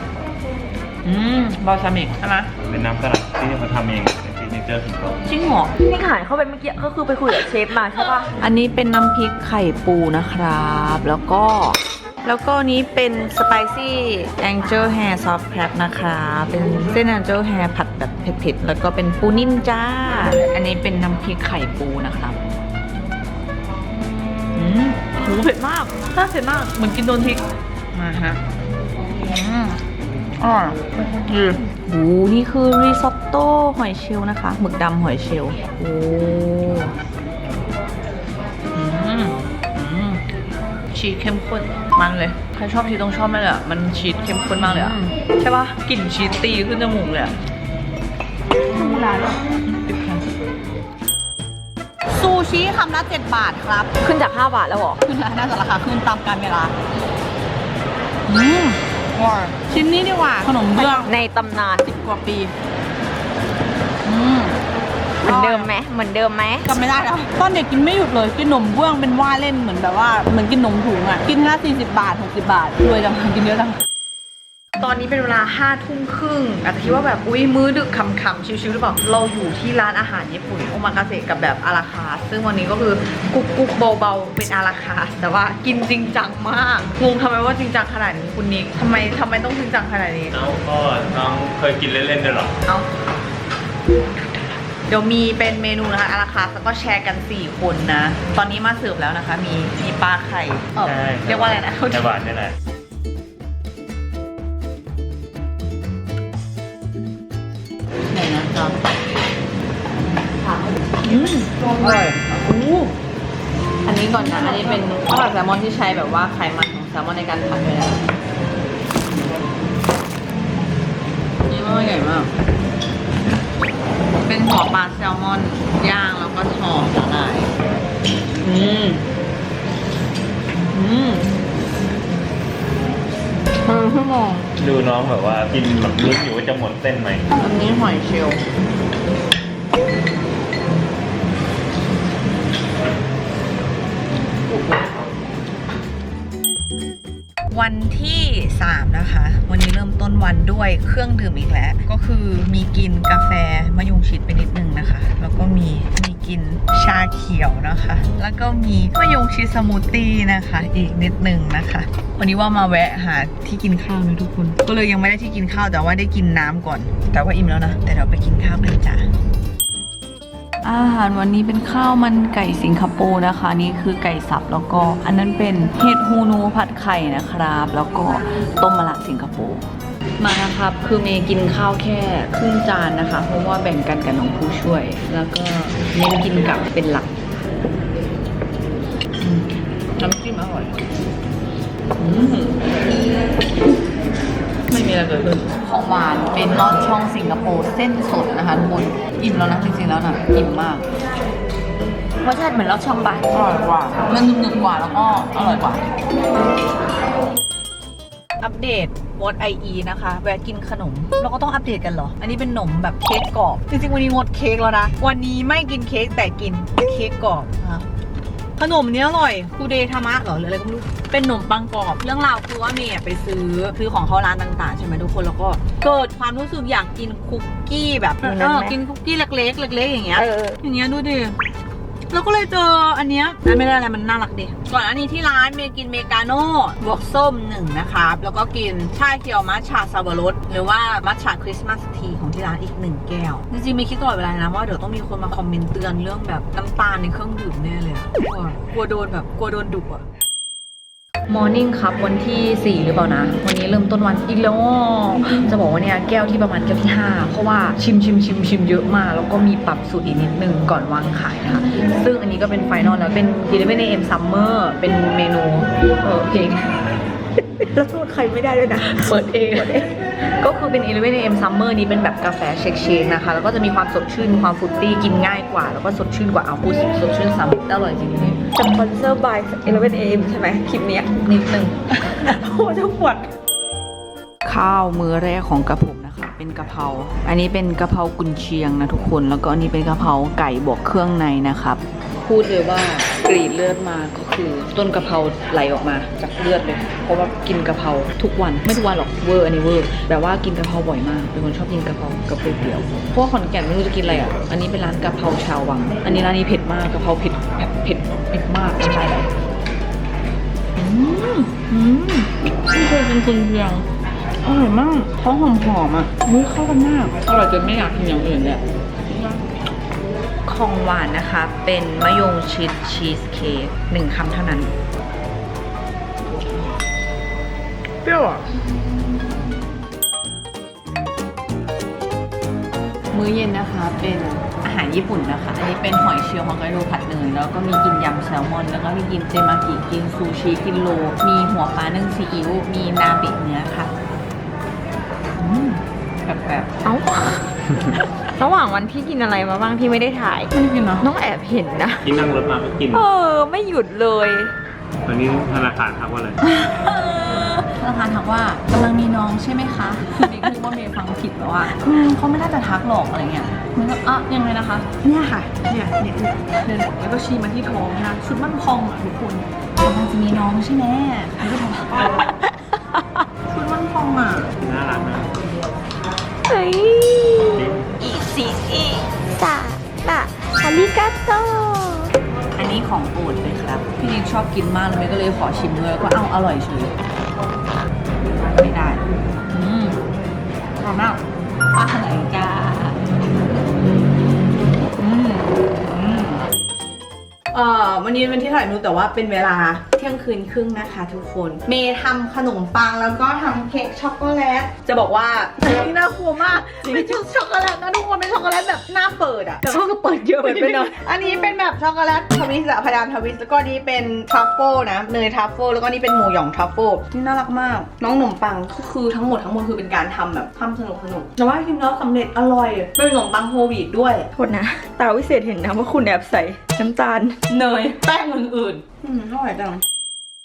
อืม บอลซามิกใช่ไหมเป็นน้ำสลัดที่เขาทำเองเป็นซิกเนเจอร์ของเขาจริงเหรอนี่ขายเข้าไปเมื่อกี้ก็คือไปคุยกับเชฟมาใช่ป่ะ อันนี้เป็นน้ำพริกไข่ปูนะครับ แล้วก็ แล้วก็นี้เป็นสไปซี่ Angel Hair Soft Crab นะคะ เป็นเส้น Angel Hair ผัดแบบเผ็ดๆ แล้วก็เป็นปูนิ่มจ้า อันนี้เป็นน้ำพริกไข่ปูนะครับอืมโหเผ็ดมากน่าเผ็ดมาก เหมือนกินโดนพริก มาฮะอืมอร่อยดีโอ้นี่คือริซอตโต้หอยเชลล์นะคะ หมึกดำหอยเชลล์โอ้อื ชีสเข้มข้นมันเลย ใครชอบชีสต้องชอบแม่เลยอะมันชีสเข้มข้นมากเลยอะใช่ปะกลิ่นชีสตีขึ้นจมูกเลยอะติดแขนซูชิคำละเจ็ดบาทครับ ขึ้นจาก 5 บาทแล้วเหรอ ขึ้นแล้วน่าจะราคาขึ้นตามการเวลาอืมว้าวชิ้นนี้ดีกว่าขนมเบื้องในตำนานสิบกว่าปี อืม เหมือนเดิมไหมเหมือนเดิมไหมจำไม่ได้แล้วตอนเด็กกินไม่หยุดเลยกินขนมเบื้องเป็นว่าเล่นเหมือนแบบว่าเหมือนกินนมถุงอะกินละสี่สิบบาทหกสิบาทรวยจังกินเยอะจังตอนนี้เป็นเวลาห้าทุ่มครึ่งอาจจะคิดว่าแบบอุ้ยมื้อดึกคำๆชิวๆหรือเปล่าเราอยู่ที่ร้านอาหารญี่ปุ่นโอมากาเสะกับแบบอาราคาร์ทซึ่งวันนี้ก็คือกุ๊กกุ๊กเบาๆเป็นอาราคาร์ทแต่ว่ากินจริงจังมากงงทำไมว่าจริงจังขนาดนี้คุณนิกทำไมทำไมต้องจริงจังขนาดนี้ เอาก็น้องเคยกินเล่นๆด้วยหรอเอา เดี๋ยวมีเป็นเมนูนะคะอาราคาร์ทแล้วก็แชร์กัน 4 คนนะ ตอนนี้มาเสิร์ฟแล้วนะคะ มีมีปลาไข่เอ่อใช่เรียกว่าอะไรนะในบาทนี่แหละไหนนะครับอืมอร่อยอู้อันนี้ก่อนนะ อันนี้เป็นข้าวผัดแซลมอนที่ใช้แบบว่าไขมันของแซลมอนในการผัดด้วยนะนี่หม้อใหญ่มาก เป็นหัวปลาแซลมอนย่างแล้วก็ทอดสาหร่ายอืมอืมเออชั่วโมงดูน้องแบบว่ากินแบบลุ้นอยู่ว่าจะหมดเส้นไหมอันนี้หอยเชลล์ วันที่ 3 นะคะ วันนี้เริ่มต้นวันด้วยเครื่องดื่มอีกแล้ว ก็คือมีกินกาแฟมะยงชิดไปนิดนึงนะคะ แล้วก็มีมีกินชาเขียวนะคะ แล้วก็มีมะยงชิดสมูทตี้นะคะ อีกนิดนึงนะคะ วันนี้ว่ามาแวะหาที่กินข้าวนะทุกคน ก็เลยยังไม่ได้ที่กินข้าวแต่ว่าได้กินน้ำก่อน แต่ว่าอิ่มแล้วนะ แต่เราไปกินข้าวกันจ้า อาหารวันนี้เป็นข้าวมันไก่สิงคโปร์นะคะ นี่คือไก่สับแล้วก็อันนั้นเป็นเห็ดฮูนูผัดไข่นะครับ แล้วก็ต้มมะระสิงคโปร์มานะครับคือเมย์กินข้าวแค่ครึ่งจานนะคะ เพราะว่าแบ่งกันกับน้องผู้ช่วย แล้วก็เน้นกินกับเป็นหลักอืมน้ำจิ้มอร่อยอืม ไม่มีอะไรเกิดขึ้น ของหวานเป็นลอดช่องสิงคโปร์เส้นสดนะคะทุกคนอิ่มแล้วนะจริงๆแล้วนะอิ่มมากรสชาติเหมือนเราช่องบะอร่อยกว่า มันหนึบๆกว่าแล้วก็อร่อยกว่า อัปเดต What IE นะคะแวะกินขนม เราก็ต้องอัปเดตกันเหรอ อันนี้เป็นขนมแบบเค้กกรอบ จริงๆวันนี้งดเค้กแล้วนะ วันนี้ไม่กินเค้กแต่กินเค้กกรอบนะ ขนมเนี้ยอร่อยคูเดทามะเหรอหรืออะไรก็ไม่รู้ เป็นขนมปังกรอบ เรื่องราวคือว่าเมย์อะไปซื้อซื้อของเขาร้านต่างๆ ใช่ไหมทุกคนแล้วก็ เกิดความรู้สึกอยากกินคุกกี้แบบอย่างเอนั้นไหมอกินคุกกี้เล็กๆเล็กๆอย่างเงี้ยเออ อย่างเงี้ยดูดิ แล้วก็เลยเจออันเนี้ยอันไม่ได้อะไรมันน่ารักดีก่อนอันนี้ที่ร้านเมย์กินเมกาโน่บวกส้มหนึ่งนะครับแล้วก็กินชาเขียวมัทฉะซาบะรสหรือว่ามัทฉะคริสต์มาสทีของที่ร้านอีกหนึ่งแก้ว จริงๆไม่คิดตลอดเวลานะว่าเดี๋ยวต้องมีคนมาคอมเมนต์เตือนเรื่องแบบน้ำตาลในเครื่องดื่มแน่เลยอะกลัวกลัวโดนแบบกลัวโดนดุอะ มอร์นิ่งครับวันที่ 4 หรือเปล่านะ วันนี้เริ่มต้นวันอีกแล้วอะจะบอกว่าเนี่ยแก้วที่ประมาณแก้วที่ 5 เพราะว่าชิมชิมชิมชิมเยอะมาก แล้วก็มีปรับสูตรอีกนิดนึงก่อนวางขายนะคะ ซึ่งอันนี้ก็เป็นไฟนอลแล้วเป็น 11 AM Summer เป็นเมนูเออเพลงแล้วพูดใครไม่ได้ด้วยนะ เปิดเอง ก็คือเป็น 11 AM Summer นี้เป็นแบบกาแฟเชคเชคนะคะ แล้วก็จะมีความสดชื่น ความฟรุตตี้กินง่ายกว่า แล้วก็สดชื่นกว่าเอาพูดสดชื่นซ้ำอร่อยจริงๆสปอนเซอร์บาย 11 AM ใช่ไหมคลิปเนี้ยนิดนึงโอ้ทุกปวดข้าวมื้อแรกของกระผมนะคะ เป็นกะเพรา อันนี้เป็นกะเพรากุนเชียงนะทุกคน แล้วก็อันนี้เป็นกะเพราไก่บวกเครื่องในนะครับ พูดเลยว่ากรีดเลือดมาก็คือต้นกะเพราไหลออกมาจากเลือดเลย เพราะว่ากินกะเพราทุกวันไม่ทุกวันหรอกเวอร์อันนี้เวอร์แบบว่ากินกะเพราบ่อยมากเป็นคนชอบกินกะเพรากะเพราเดียวเพราะขอนแก่นไม่รู้จะกินอะไรอะอันนี้เป็นร้านกะเพราชาววัง อันนี้ร้านนี้เผ็ดมากกะเพราเผ็ดแบบเผ็ดเผ็ดมากน้ำลายไหลอืมอืมไม่เคยกินกุนเชียงอร่อยมากเขาหอมหอมๆอะมุ้ยเข้ากันมากอร่อยจนไม่อยากกินอย่างอื่นเลย ของหวานนะคะ เป็นมะยงชิดชีสเค้กหนึ่งคำเท่านั้น เปรี้ยวอะ มื้อเย็นนะคะเป็นอาหารญี่ปุ่นนะคะ อันนี้เป็นหอยเชลล์ฮอกไกโดผัดเนยแล้วก็มีกินยำแซลมอน แล้วก็มีกินเจมากิกินซูชิกินโล มีหัวปลานึ่งซีอิ๊วมีนาเบะเนื้อค่ะอืมแบบแบบเอ้า ระหว่างวันพี่กินอะไรมาบ้างที่ไม่ได้ถ่าย ไม่ได้กินเนาะน้องแอบเห็นนะ ที่นั่งรถมาก็กิน เออ ไม่หยุดเลย ตอนนี้ธนาคารทักว่าอะไรธนาคารทักว่ากำลังมีน้องใช่ไหมคะคือเมย์คิดว่าเมย์ฟังผิดแล้วอะอืมเขาไม่น่าจะทักหรอกอะไรเงี้ยมันก็อะยังไงนะคะ เนี่ยค่ะ เนี่ยเนี่ยเดินแล้วก็ชี้มาที่ท้องนะชุดมั่นพองอะทุกคนกำลังจะมีน้องใช่ไหมอันนี้ก็ทำ ชอบกินมากเลยเมย์ก็เลยขอชิมด้วยแล้วก็เอาอร่อยเฉยไม่ได้อืมอร่อยมากปลาไหลกาอืมอืมเอ่อวันนี้เป็นที่ถ่ายนูแต่ว่าเป็นเวลา เที่ยงคืนครึ่งนะคะทุกคน เมย์ทำขนมปังแล้วก็ทำเค้กช็อกโกแลต จะบอกว่านี่น่ากลัวมากเป็นช็อกโกแลตนะทุกคนเป็นช็อกโกแลตแบบหน้าเปิดอะแต่ก็คือเปิดเยอะไปหน่อยอันนี้เป็นแบบช็อกโกแลตทวิสอะพยายามทวิสแล้วก็นี้เป็นทรัฟเฟิลนะเนยทรัฟเฟิลแล้วก็นี่เป็นหมูหยองทรัฟเฟิลนี่น่ารักมาก น้องขนมปังก็คือทั้งหมดทั้งมวลคือเป็นการทำแบบทำสนุกสนุกแต่ว่าทีมแล้วสำเร็จอร่อยเป็นขนมปังโฮลวีตด้วยโทษนะตาวิเศษเห็นนะว่าคุณแอบใส่น้ำตาลเนยแป้งอื่นๆ อืมอร่อยจัง